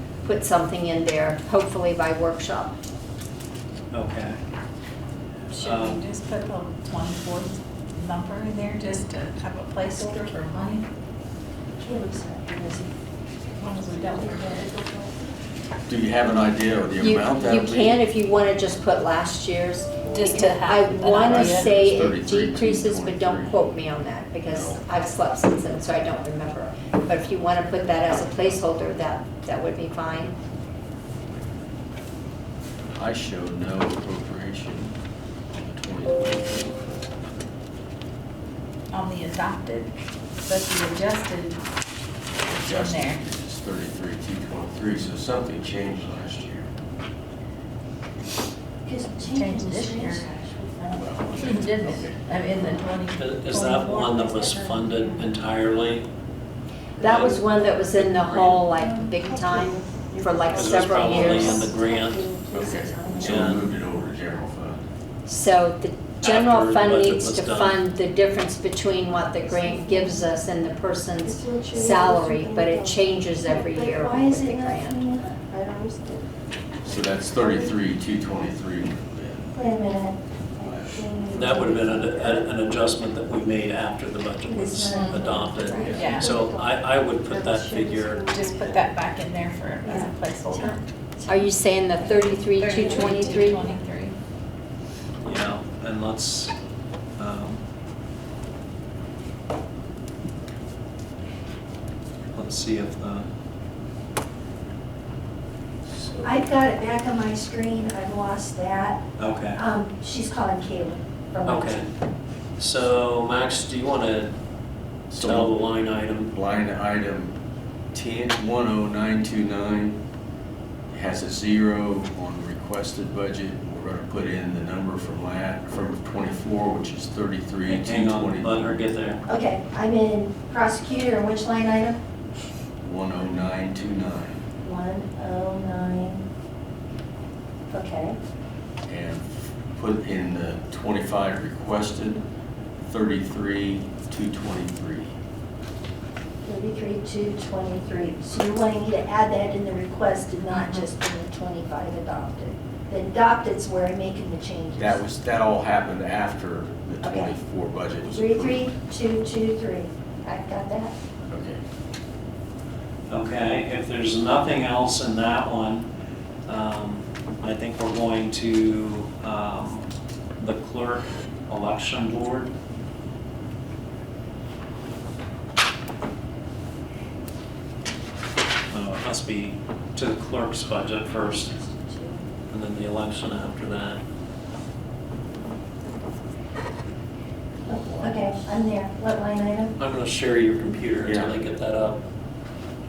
put something in there, hopefully by workshop. Okay. Um, Should we just put the twenty-fourth number in there just to have a placeholder for money? As long as we don't forget it. Do you have an idea of the You, amount that you would be? can if you wanna just put last year's, Just to because I have an wanna idea. say it 33, decreases, but don't 23. quote me on that, because No. I've slept since then, so I don't remember. But if you wanna put that as a placeholder, that, that would be fine. I show no appropriation in 2022. On the adopted, but the adjusted is in Adjusted there. is 33,223, so something changed last year. Because Change this year. Didn't it? I mean, the twenty. Is that one that was funded entirely? That was one that was in the hole like big time for like Because it's several probably in the years. grant. Okay, so Yeah. we moved it over to general fund. So the After general the fund budget needs was to done. fund the difference between what the grant gives us and the person's salary, but it changes every year Why is with the it not? grant. coming up? I don't understand. So that's 33,223 then. Wait a minute. That would have been an, a- an adjustment that we made after the budget was Mhm. adopted. Yeah. So I, I would put that figure, Just put that back in there for, as a placeholder. Are you saying the thirty-three, two twenty-three? Twenty-three. you know, and let's, um, let's see if the, So- I've got it back on my screen, I've lost that. okay. Um, she's calling Caitlin from my Okay. So Max, do you want to So tell the line item? Line item 10, 10929 has a zero on requested budget. We're going to put in the number from lat, from 24, which is 33, Hang on, let her get there. Okay, I'm in prosecutor, and which line item? 10929. One oh nine. Okay, And put in the 25 requested, 33,223. thirty-three, two, twenty-three. So you're wanting me to add that in the request and not just in the twenty-five adopted? The adopted's where I'm making the changes. That was, that all happened after the Okay. 24 budget was Three, approved. three, two, two, three. I got that? Okay. Okay, if there's nothing else in that one, um, I think we're going to um, the clerk election board. No, Uh, it must be to the clerk's budget first, and then the election after that. Okay, I'm there. What line item? I'm gonna share your computer until I get that up.